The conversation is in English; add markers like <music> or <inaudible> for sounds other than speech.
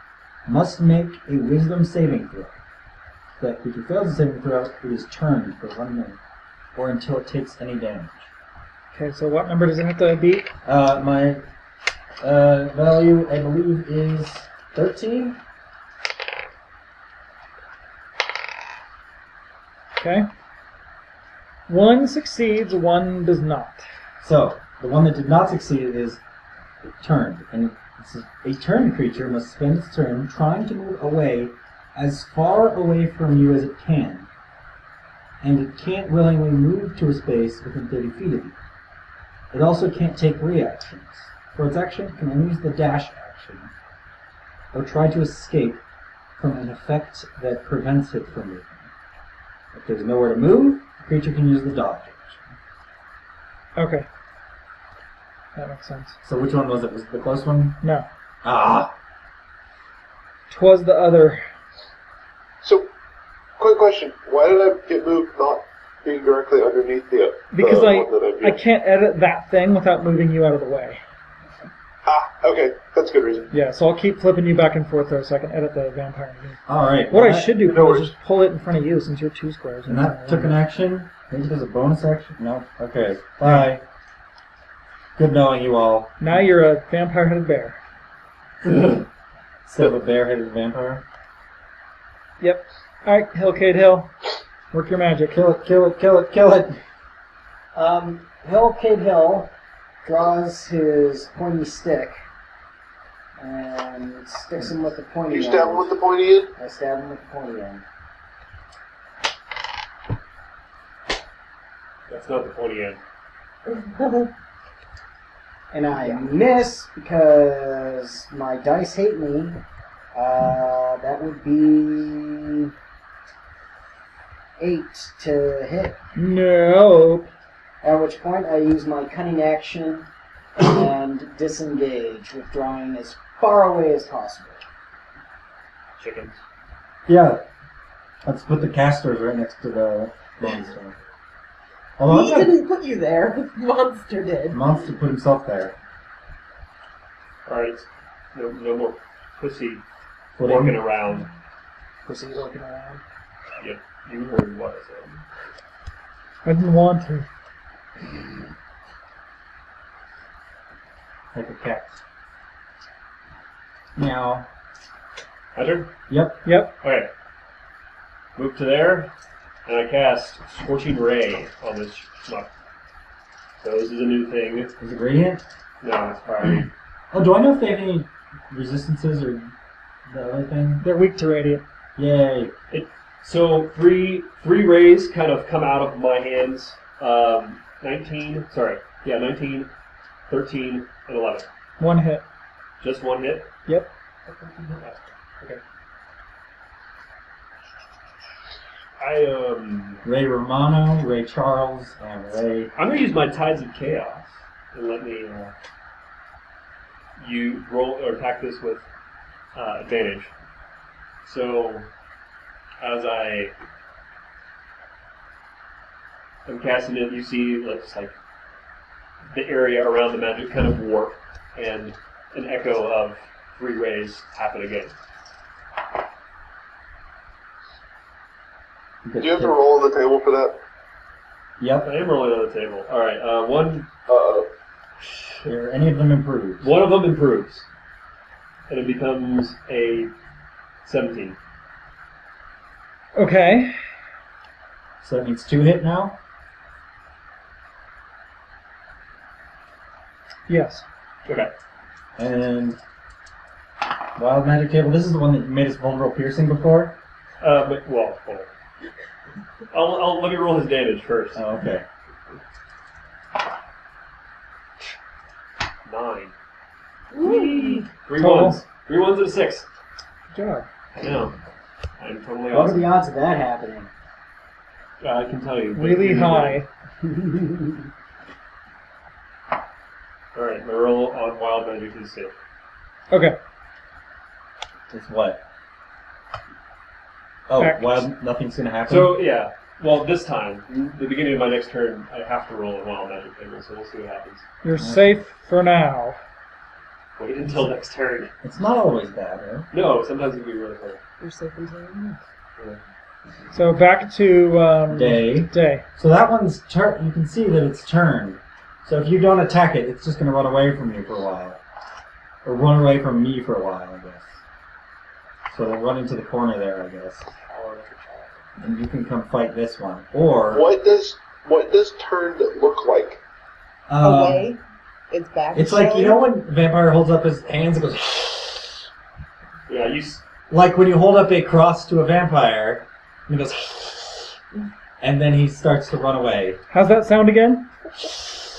must make a wisdom saving throw. If That creature fails the saving throw, it is turned for one minute, or until it takes any damage. Okay, so what number does it have to beat? Uh, my uh, value, I believe, is 13. Okay. One succeeds, one does not. So, the one that did not succeed is turned. And it says, a turned creature must spend its turn trying to move away as far away from you as it can. And it can't willingly move to a space within 30 feet of you. It also can't take reactions. For its action, it can only use the dash action or try to escape from an effect that prevents it from moving. If there's nowhere to move, the creature can use the dodge action. Okay. That makes sense. So which one was it? Was it the close one? No. Ah. Twas the other. So, quick question: Why did I get moved not being directly underneath the the Because I, one that I, I can't edit that thing without moving you out of the way. ah okay that's a good reason. Yeah, so I'll keep flipping you back and forth there so I can edit the vampire. again. All right. What I that- should do No is worries. just pull it in front of you since you're two squares. And that took an action. Maybe there's a bonus action. No. Okay. Bye. Good knowing you all. Now you're a vampire-headed bear. Instead of a bare-headed vampire. Yep. All right, Hill Cade Hill, work your magic. Kill it! Kill it! Kill it! Kill it! Um, Hill Kid Hill draws his pointy stick and sticks him with the pointy You end. stab him with the pointy end. I stab him with the pointy end. That's not the pointy end. And I miss because my dice hate me. Uh, that would be eight to hit. No. At which point I use my cunning action and disengage, withdrawing as far away as possible. Chickens. Yeah. Let's put the casters right next to the monster. Although he I'm gonna- didn't put you there. <laughs> The monster the did. monster put himself there. All right. No, no more pussy Footing. walking around. Proceed looking around. You heard what I said. I didn't want to. Like a cat. Meow. My turn? Yep. Yep. Okay. Move to there, and I cast Scorching Ray on this schmuck. So this is a new thing. Is it radiant? No, it's fire. Oh, do I know if they have any resistances or the other thing? They're weak to radiant. Yay. so three three rays kind of come out of my hands. Um, 19, sorry, yeah, 19, 13, and 11. One hit. Just one hit. Yep. I um, Ray Romano, Ray Charles, and Ray. I'm gonna use my Tides of Chaos and let me uh, you roll or attack this with uh, advantage. So as I am casting it, you see like just like the area around the magic kind of warp and an echo of three rays happen again. Do you have to roll on the table for that? Yep. I am rolling on the table. All right, uh, one Uh oh. Are any of them improved? one of them improves, and it becomes a seventeen. Okay. So that means two hit now? Yes. Okay. And Wild Magic Table, this is the one that made us vulnerable piercing before? Um, well, hold on. I'll, I'll, let me roll his damage first. Oh, okay. Nine. Ooh. Three Total. ones. Three ones and a six. Good job. I know. I'm totally What are awesome. the odds of that <laughs> happening? Uh, I can tell you. but- Really high. Alright, my roll on wild magic is safe. Okay. It's what? Oh, Back. wild, nothing's gonna happen? So, yeah. Well, this time, the beginning of my next turn, I have to roll a wild magic table, so we'll see what happens. You're safe for now. Wait until <laughs> next turn. it's not always bad, huh? No, sometimes it can be really hard. You're safe until you're not. So back to um, Day. Day. So that one's turn. You can see that it's turned. So if you don't attack it, it's just gonna run away from you for a while, or run away from me for a while, I guess. So they'll run into the corner there, I guess. And you can come fight this one, or What does what does turned look like? um, Away. It's back. It's like you know when vampire holds up his hands and goes Yeah, you. s- like when you hold up a cross to a vampire, and he goes, and then he starts to run away. How's that sound again?